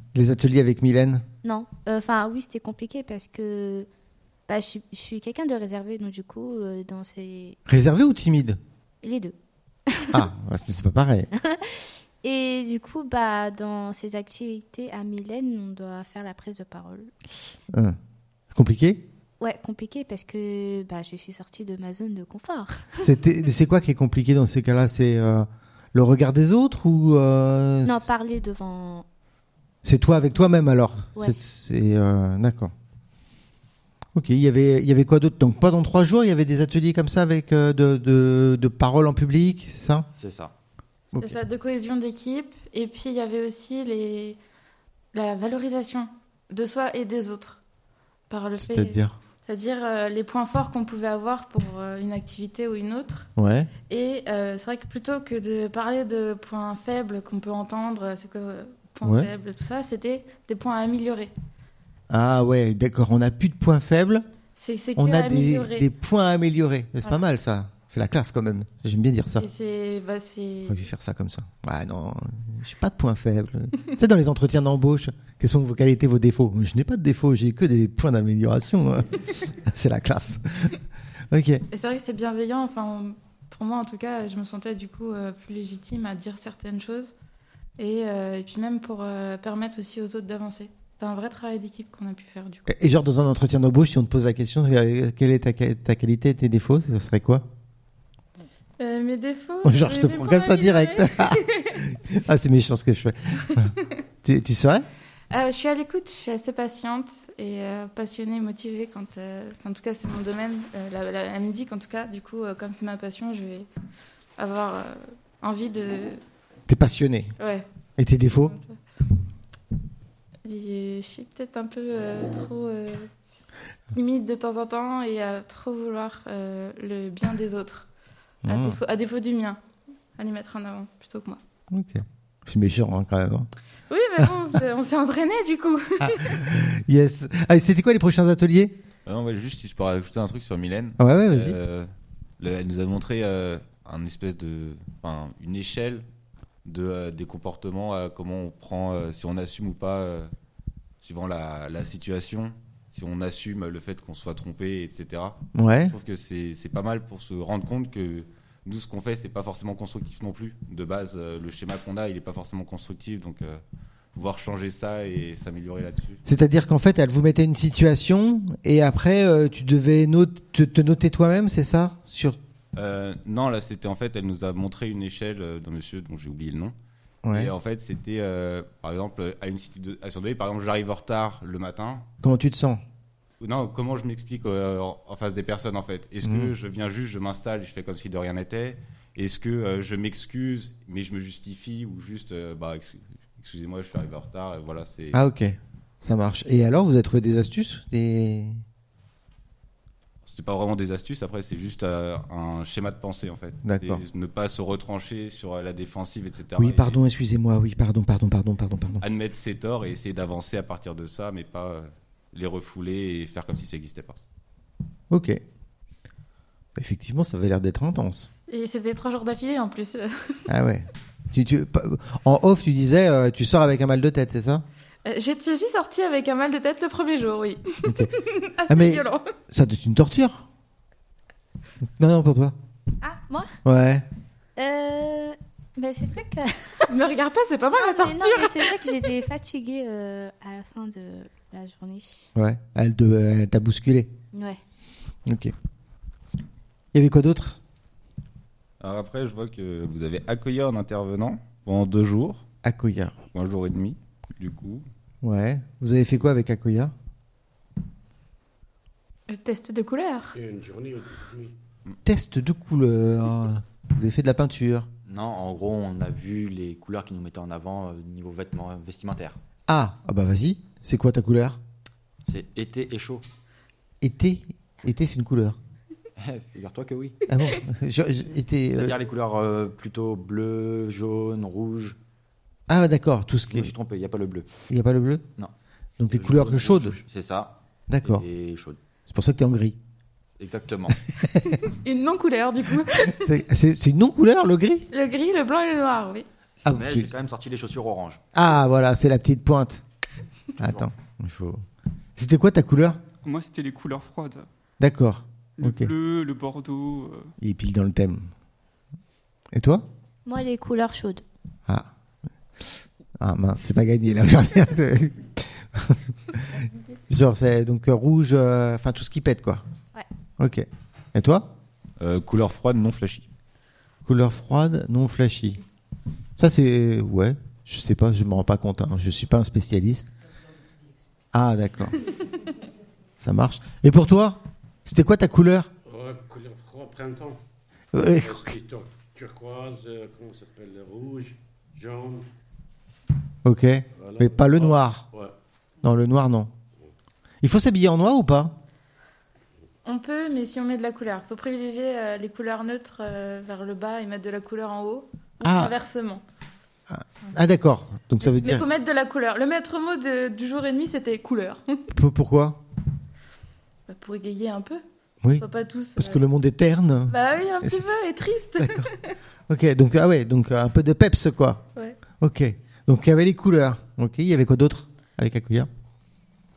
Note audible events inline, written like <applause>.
les ateliers avec Mylène non, enfin oui, c'était compliqué parce que bah, je, suis- je suis quelqu'un de réservé, donc du coup, euh, dans ces... Réservé ou timide les deux. Ah, bah, c'est c'est pas pareil. Et du coup, bah, dans ces activités à Mylène, on doit faire la prise de parole. Hein. Compliqué Ouais, compliqué parce que bah, je suis sortie de ma zone de confort. C'était- mais C'est quoi qui est compliqué dans ces cas-là C'est euh, le regard des autres ou euh, Non, parler devant. C'est toi avec toi-même alors. Ouais. C'est- C'est euh, d'accord. Ok, il y avait il y avait quoi d'autre Donc pendant trois jours, il y avait des ateliers comme ça avec euh, de de, de paroles en public, c'est ça C'est ça. C'est Ok. ça, de cohésion d'équipe. Et puis, il y avait aussi les... la valorisation de soi et des autres. Par le fait- C'est-à-dire C'est-à-dire euh, les points forts qu'on pouvait avoir pour euh, une activité ou une autre. Ouais. Et euh, c'est vrai que plutôt que de parler de points faibles qu'on peut entendre, euh, c'est quoi euh, points Ouais. faibles, tout ça, c'était des points à améliorer. Ah ouais, d'accord. On n'a plus de points faibles. C'est c'est que On a des, améliorer. des points à améliorer. C'est pas Voilà. mal ça. C'est la classe quand même. J'aime bien dire ça. Et c'est bah, c'est- J'aurais dû faire ça comme ça. Ouais, non, j'ai pas de points faibles. <laughs> tu sais, dans les entretiens d'embauche, quelles sont vos qualités, vos défauts Mais Je n'ai pas de défauts, j'ai que des points d'amélioration. hein. <laughs> c'est la classe. <laughs> ok. et c'est vrai que c'est bienveillant. Enfin, on- pour moi, en tout cas, je me sentais du coup euh, plus légitime à dire certaines choses. Et, euh, et puis même pour euh, permettre aussi aux autres d'avancer. C'était un vrai travail d'équipe qu'on a pu faire du coup. Et genre, dans un entretien d'embauche, si on te pose la question, euh, quelle est ta, qua- ta qualité, tes défauts, ce serait quoi Euh, mes défauts. Genre, je mes te prends points Euh, comme ça améliorés. direct. <laughs> ah, c'est méchant ce que je fais. tu, tu saurais Euh, je suis à l'écoute, je suis assez patiente et euh, passionnée, motivée quand. euh, c'est- en tout cas, c'est mon domaine, euh, la, la- la musique en tout cas. Du coup, euh, comme c'est ma passion, je vais avoir euh, envie de. T'es passionné. Ouais. Et tes défauts comme ça. Je je suis peut-être un peu euh, trop euh, timide de temps en temps et à trop vouloir euh, le bien des autres, à, Mmh. défaut, à défaut du mien, à les mettre en avant plutôt que moi. Ok. C'est méchant hein, quand même. hein. Oui, mais <laughs> bon, c'est- on s'est entraîné du coup. Yes. Ah, et c'était quoi les prochains ateliers Ah non, ouais, juste si je peux rajouter un truc sur Mylène. Ah Ouais, ouais, vas-y. Euh, le- elle nous a montré euh, un espèce de, enfin, une échelle de euh, des comportements, euh, comment on prend, euh, si on assume ou pas, euh, suivant la, la situation. si on assume le fait qu'on soit trompé, etc. Je Ouais. trouve que c'est c'est pas mal pour se rendre compte que nous, ce qu'on fait, c'est pas forcément constructif non plus. De base, euh, le schéma qu'on a, il est pas forcément constructif, donc euh, pouvoir changer ça et s'améliorer là-dessus. C'est-à-dire qu'en fait, elle vous mettait une situation et après, euh, tu devais note- te, te noter toi-même, c'est ça Sur. Euh, non, là, c'était en fait, elle nous a montré une échelle euh, d'un monsieur dont j'ai oublié le nom. Ouais. Et en fait, c'était, euh, par exemple, à une situation donnée, par exemple, j'arrive en retard le matin. Comment tu te sens Non, comment je m'explique euh, en en face des personnes, en fait Est-ce Mhm. que je viens juste, je m'installe et je fais comme si de rien n'était Est-ce que euh, je m'excuse, mais je me justifie Ou juste, euh, bah, excu- excusez-moi, je suis arrivé en retard, et voilà, c'est... Ah ok, ça marche. Et alors, vous avez trouvé des astuces des... C'est pas vraiment des astuces, après, c'est juste euh, un schéma de pensée, en fait. D'accord. C'est Ne pas se retrancher sur euh, la défensive, etc. Oui, Et- pardon, excusez-moi. Oui, pardon, pardon, pardon, pardon, pardon. admettre ses torts et essayer d'avancer à partir de ça, mais pas euh, les refouler et faire comme si ça n'existait pas. Ok. Effectivement, ça avait l'air d'être intense. Et c'était trois jours d'affilée en plus. Euh, Ah ouais. Tu, tu- pa- en off, tu disais, euh, tu sors avec un mal de tête, c'est ça j'ai- Je suis sortie avec un mal de tête le premier jour, oui. <laughs> Ok. Assez Ah, mais- violent. Ça doit être une torture. Non, non, pour toi. Ah, moi Ouais. Euh, Mais c'est <laughs> vrai que. Me regarde pas, c'est pas moi la Ah, Mais non, torture. mais c'est vrai que j'étais fatiguée euh, à la fin de la journée. Ouais. Elle, te- elle t'a bousculé. Ouais. Ok. Il y avait quoi d'autre Alors après, je vois que vous avez accueilli un intervenant pendant deux jours, Akoya. ou un jour et demi, du coup. Ouais. Vous avez fait quoi avec Akoya Le test de couleur. Une journée ou deux nuits. Test de couleur. Vous avez fait de la peinture. Non, en gros, on a vu les couleurs qu'ils nous mettaient en avant euh, niveau vêtements euh, vestimentaires. Ah, ah bah vas-y. C'est quoi ta couleur C'est été et chaud. <laughs> Été. Été, c'est une couleur. Eh, Figure-toi que oui. Ah bon Je- je- été, euh, C'est-à-dire les couleurs euh, plutôt bleu, jaune, rouge. Ah d'accord, tout ce Je qui me est... suis trompé, il n'y a pas le bleu. Il n'y a pas le bleu Non. Donc des Le couleurs jaune, chaudes. rouge, C'est ça. D'accord. Et chaude. C'est pour ça que tu es en gris. Exactement. Une non-couleur du coup. C'est c'est une non-couleur, le gris Le gris, le blanc et le noir, oui. ah, Mais tu- j'ai quand même sorti les chaussures orange. ah voilà, c'est la petite pointe. Attends, il faut... C'était quoi ta couleur Moi, c'était les couleurs froides. D'accord. Le Ok. bleu, le bordeaux. euh, Il est pile dans le thème. Et toi Moi, les couleurs chaudes. Ah. Ah mince, c'est pas gagné là <laughs> aujourd'hui. Genre c'est donc euh, rouge, euh, enfin tout ce qui pète quoi. Ouais. Ok. Et toi Euh, couleur froide, non flashy. Couleur froide, non flashy. Ça c'est ouais. Je sais pas, je me rends pas compte. hein, Je suis pas un spécialiste. Ah d'accord. Ça marche. Et pour toi, c'était quoi ta couleur Ouais, couleur froid, printemps. Euh, Euh, c'est tur- turquoise, euh, comment ça s'appelle Rouge, jaune. Ok. voilà. Mais pas le noir. Ouais. Non, le noir non. Il faut s'habiller en noir ou pas On peut, mais si on met de la couleur. Faut privilégier euh, les couleurs neutres euh, vers le bas et mettre de la couleur en haut. Ou Ah. inversement. Ah d'accord. Donc ça veut Mais dire. faut mettre de la couleur. Le maître mot de- du jour et demi, c'était couleur. P- Pourquoi Bah, Pour égayer un peu. Oui, Faut pas tous. parce euh, que le monde est terne. Bah oui, un Et petit c'est- peu, et triste. <laughs> D'accord. Ok, donc ah ouais, donc euh, un peu de peps quoi. Ouais. Ok, donc il y avait les couleurs. Ok, il y avait quoi d'autre avec Akuya